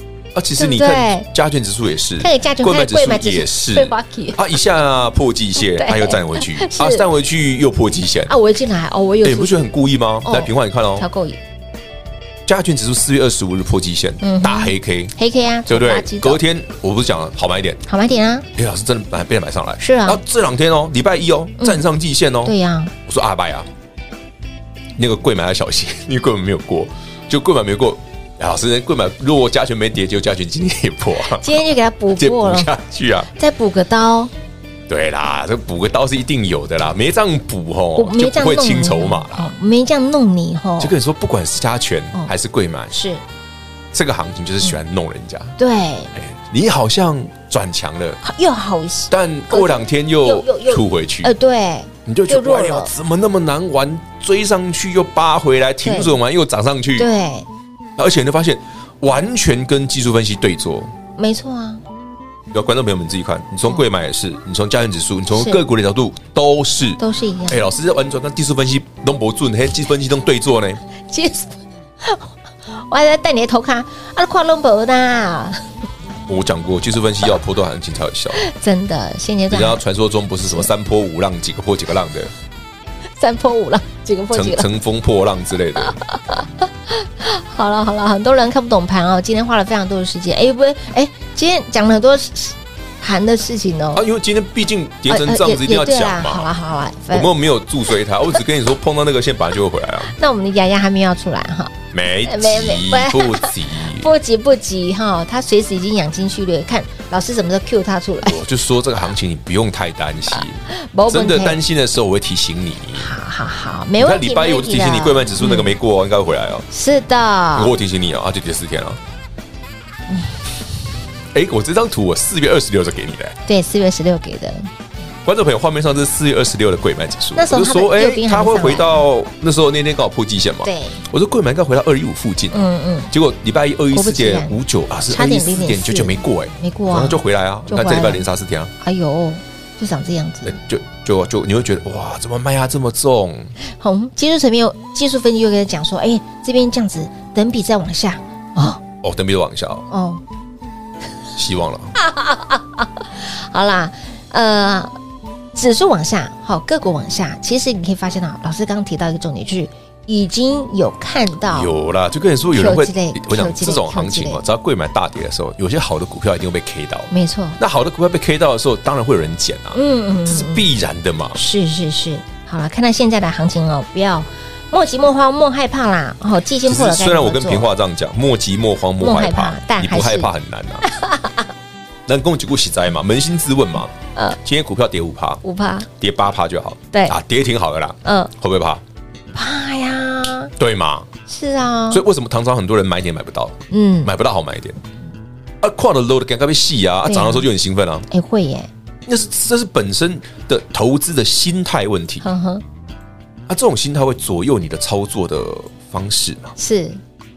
啊，其实你对不看对加权指数也是，看个价钱，购买看指数也是会花 K 啊，一下破季线， 对它又站回去，是啊，站回去又破季线，啊！我一进来哦，我有哎，你不觉得很故意吗？哦来，平话你看哦，调够瘾，加权指数四月二十五日破季线，嗯大黑 K，黑 K 啊，对不从八对？级走隔天我不是讲了好买点，好买点啊，哎，老师真的买被人买上来，是啊嗯然后这两天哦，礼拜一哦，站上季线哦，对呀、我说阿拜啊，那个贵买要小心， 因为贵买没有过，就贵买没过。哎老师，贵买如果加权没跌，就加权今天也破啊，今天就给它 补这过补了，下去啊。再补个刀，对啦，这补个刀是一定有的啦，没这样补我吼，哦就没这不样会弄你轻筹码啦。哦，没这样弄你吼，就跟你说，不管是加权哦还是贵买，是这个行情就是喜欢弄人家。对，哎，你好像转强了，又好，但过两天又又又又吐回去，呃，对，你就觉又得弱哎呦了，怎么那么难玩？追上去又扒回来，停损完又涨上去，对，而且你会发现完全跟技术分析对坐。没错啊，要观众朋友们自己看，你从贵买也是，你从加权指数，你从嗯是个股的角度都是。都是一样。哎，老师在完全跟技术分析都不准，嘿，技术分析都对坐呢。其实我还在带你的头看，啊，跨龙博的啊，我讲过，技术分析要有波段行情才有效。 真的，现阶人家段传说中不是什么三波五浪，几个波几个浪的，三破五了，几个破几乘个了。乘风破浪之类 的。好了好了，很多人看不懂盘哦，今天花了非常多的时间。哎，不，哎，今天讲了很多盘的事情哦啊，。因为今天毕竟跌呃成呃这样也子，一定要也对讲啦好啊嘛了。好了，我反们没有注追它，我只跟你说，碰到那个线本来就会回来啊，那我们的丫丫还没有出来哈，没 没没急没不急， 不急不急哈，他随时已经养精蓄锐，看老师什么时候 Q 他出 来。我就说这个行情你不用太担心，没真问的题担心的时候我会提醒你。好好好，没你问看题。嗯礼拜一我就提醒你，贵贵曼指数那个没过哦，应该会回来哦。是的我，有提醒你哦，啊，就跌四天了。哎，我这张图我四月二十六就给你的，对，四月十六给的，观众朋友，画面上这是四月二十六的贵买指数，那时候我就说，它的哎右边，还它没上会来回到那时候那天刚好破季线嘛，对，我说贵买应该回到二一五附近，啊嗯嗯。结果礼拜一二一果不四其然点五九啊，是差二一点四点九0.4九没过哎，没过啊然后就回来啊，就回来你看这礼拜连杀四天啊，哎呦，就长这样哎子。就就就你会觉得哇，怎么卖啊压这么重？好，技术层面有技术分析又跟他讲说，哎、这边这样子，等比再往下，哦哦，等比都往下哦，哦，希望了，好啦，呃，指数往下，好，个股往下，其实你可以发现到，老师刚刚提到一个重点，就是已经有看到，有啦，就跟你说有人会手啊机类，我手讲机类这种行情手机哦类，只要贵买大跌的时候，有些好的股票一定会被 K 到，没错，那好的股票被 K 到的时候，当然会有人捡啊，嗯嗯这是嗯，必然的嘛。是是是，好了，看到现在的行情哦，不要莫急莫慌莫害怕啦，好、哦，季线只破是了，虽然我跟平平话这样讲，莫急莫慌莫害怕莫害怕，但你不还害是怕很难啊。 那跟我几顾喜哉嘛，扪心自问嘛。嗯今天股票跌五趴，五趴，跌八趴就好。对啊，跌挺好的啦。嗯会不会怕？怕呀，对嘛？是啊，所以为什么常常很多人买点买不到，嗯，买不到好买点？啊，跨了 low 的尴尬被细啊，啊对啊涨的时候就很兴奋啊。哎、会耶，那是这是本身的投资的心态问题啊，哼哼。这种心态会左右你的操作的方式嘛。是，